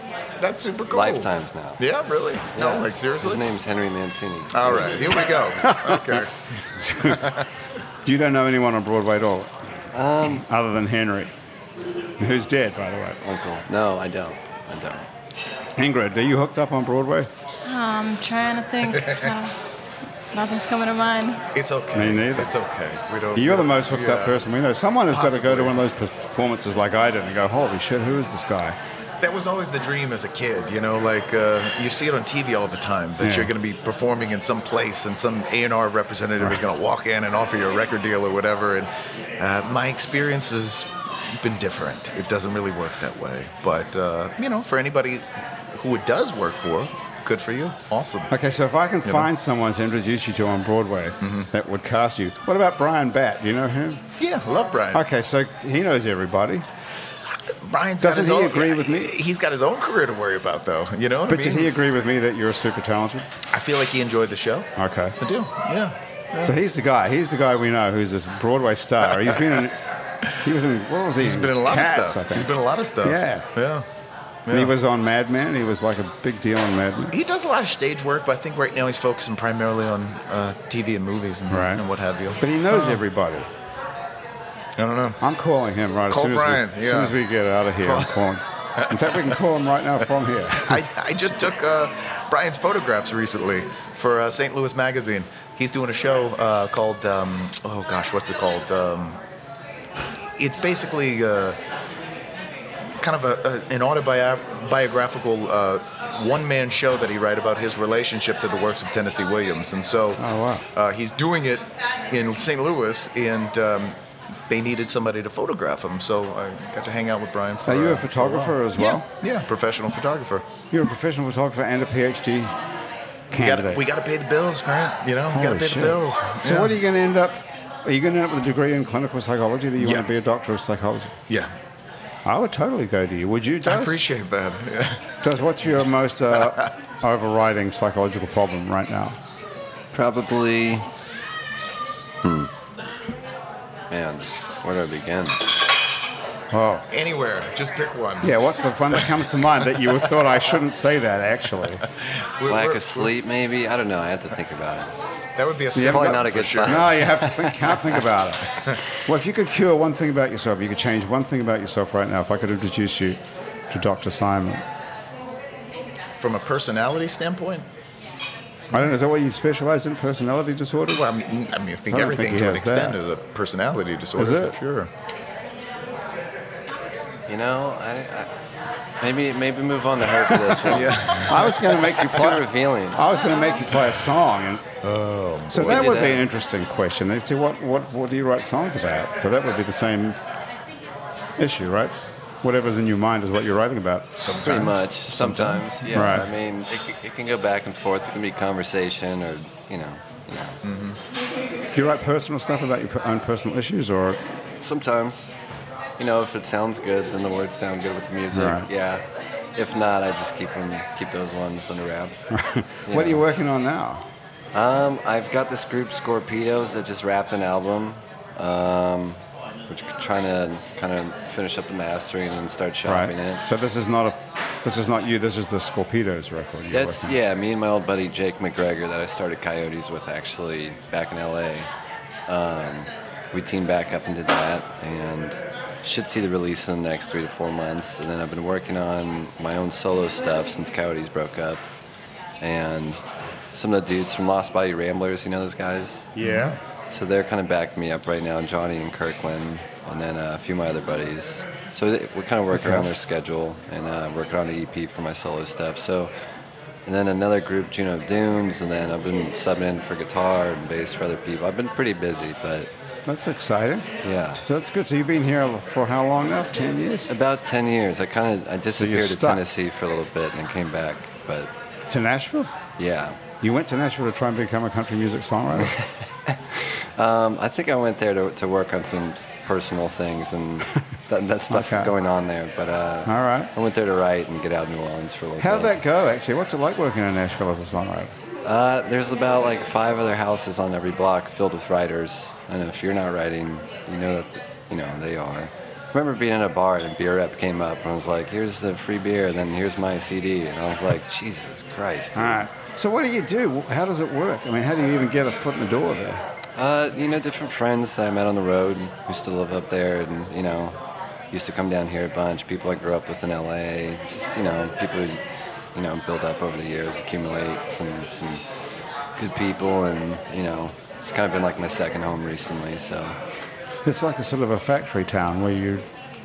That's super cool. lifetimes now. Yeah, really? No, like His seriously? name's Henry Mancini. Uh, All right, here we go. okay. You don't know anyone on Broadway at all, Um, other than Henry, who's dead, by the way. Uncle. No, I don't. I don't. Ingrid, are you hooked up on Broadway? I'm Um, trying to think. Uh, nothing's coming to mind. It's okay. Me neither. It's okay. We don't. You're the most hooked up yeah. person we know. Someone has got to go to Possibly. one of those performances like I did and go, "Holy shit, who is this guy?" That was always the dream as a kid, you know. Like uh, you see it on TV all the time that Yeah. you're going to be performing in some place, and some A and R representative is going to walk in and offer you a record deal or whatever. And uh, my experience has been different. It doesn't really work that way. But uh, you know, for anybody who it does work for, good for you. Awesome. Okay, so if I can know? find someone to introduce you to on Broadway that would cast you, what about Brian Batt? Do you know him? Yeah, love Brian. Okay, so he knows everybody. Brian's got Doesn't his he own- agree with me? He's got his own career to worry about, though. You know what But I did mean? he agree with me that you're super talented? I feel like he enjoyed the show. Okay. I do. Yeah. Yeah. So he's the guy. He's the guy we know who's this Broadway star. He's been in. He was in. What was he? he's been in a lot Cats, of stuff. I think. He's been in a lot of stuff. Yeah. Yeah. And he Yeah. was on Mad Men. He was like a big deal on Mad Men. He does a lot of stage work, but I think right now he's focusing primarily on uh, TV and movies and, Right. and what have you. But he knows everybody. I don't know. I'm calling him right as, Call soon as, Brian, we, as soon yeah. as we get out of here. I'm calling. In fact, we can call him right now from here. I, I just took uh, Brian's photographs recently for uh, St. Louis Magazine. He's doing a show uh, called, um, oh gosh, what's it called? Um, it's basically uh, kind of a, a, an autobiographical uh, one man show that he write about his relationship to the works of Tennessee Williams. And so Oh, wow. uh, he's doing it in St. Louis, and um, they needed somebody to photograph him. So I got to hang out with Brian for Are you uh, a photographer as yeah, well? yeah, professional photographer. You're a professional photographer and a PhD We gotta, candidate. we gotta pay the bills, Grant. You know, we Holy gotta pay shit. the bills. So what are you going to end up? Are you going to end up with a degree in clinical psychology that you Yeah. want to be a doctor of psychology? Yeah, I would totally go to you. Would you, Does? I appreciate that. Yeah. Does, what's your most uh, overriding psychological problem right now? Probably. Hmm. Man, where do I begin? Oh. Anywhere, just pick one. Yeah, what's the one that comes to mind that you would thought I shouldn't say that, actually? We're- Lack we're- of sleep, maybe? I don't know. I have to think about it. That would be a You haven't Probably got- not a good sign. No, you have to think, can't think about it. Well, if you could cure one thing about yourself, you could change one thing about yourself right now. If I could introduce you to Dr. Simon. from a personality standpoint. I don't know, is that why you specialize in personality disorders? Well, I mean, I mean, I think I don't everything think he to an has that. extent is a personality disorder. Is it? for Sure. You know, I, I maybe maybe move on to her for this one. Yeah. I was going to make you It's too play. revealing. I was going to make you play a song, and oh, so boy. that Do would be that. an interesting question. They say, what, what, what do you write songs about? So that would be the same issue, right? Whatever's in your mind is what you're writing about. Pretty Sometimes. much. Sometimes. Yeah. Right. I mean, it, c- it can go back and forth. It can be conversation or, you know, you know. Do you write personal stuff about your per- own personal issues, or Sometimes. You know, if it sounds good, then the words sound good with the music. Right. Yeah. If not, I just keep 'em- keep those ones under wraps. what are you working on now? Um, I've got this group Scorpedos that just wrapped an album. Um, which trying to kind of finish up the mastering and start shopping right. it. So this is not a, this is not you. This is the Scorpedos record. You're That's working on. yeah. Me and my old buddy Jake McGregor that I started Coyotes with actually back in LA. Um, we teamed back up and did that, and should see the release in the next three to four months. And then I've been working on my own solo stuff since Coyotes broke up, and some of the dudes from Lost Body Ramblers, you know those guys. Yeah. So they're kind of backing me up right now, Johnny and Kirkland, and then uh, a few of my other buddies. So th- we're kind of working Okay. on their schedule and uh, working on an EP for my solo stuff. So, and then another group, Juno Dooms, and then I've been subbing in for guitar and bass for other people. I've been pretty busy, but That's exciting. yeah, So that's good. So you've been here for how long now? Ten years. about 10 years. I kind of I disappeared to stuck. Tennessee for a little bit and then came back, but To Nashville. yeah. You went to Nashville to try and become a country music songwriter. Um, I think I went there to, to work on some s- personal things and that, that stuff Okay. is going on there. But uh, All right. I went there to write and get out of New Orleans for a little How'd bit. that go? Actually, what's it like working in Nashville as a songwriter? Uh, there's about like five other houses on every block filled with writers, and if you're not writing, you know that you know they are. I remember being in a bar and a beer rep came up and was like, "Here's the free beer, then here's my CD," and I was like, "Jesus Christ!" All dude." right. So what do you do? How does it work? I mean, how do you even get a foot in the door there? Uh, you know, different friends that I met on the road who still live up there, and you know, used to come down here a bunch. People I grew up with in LA, just you know, people who, you know build up over the years, accumulate some some good people, and you know, it's kind of been like my second home recently. So It's like a sort of a factory town where you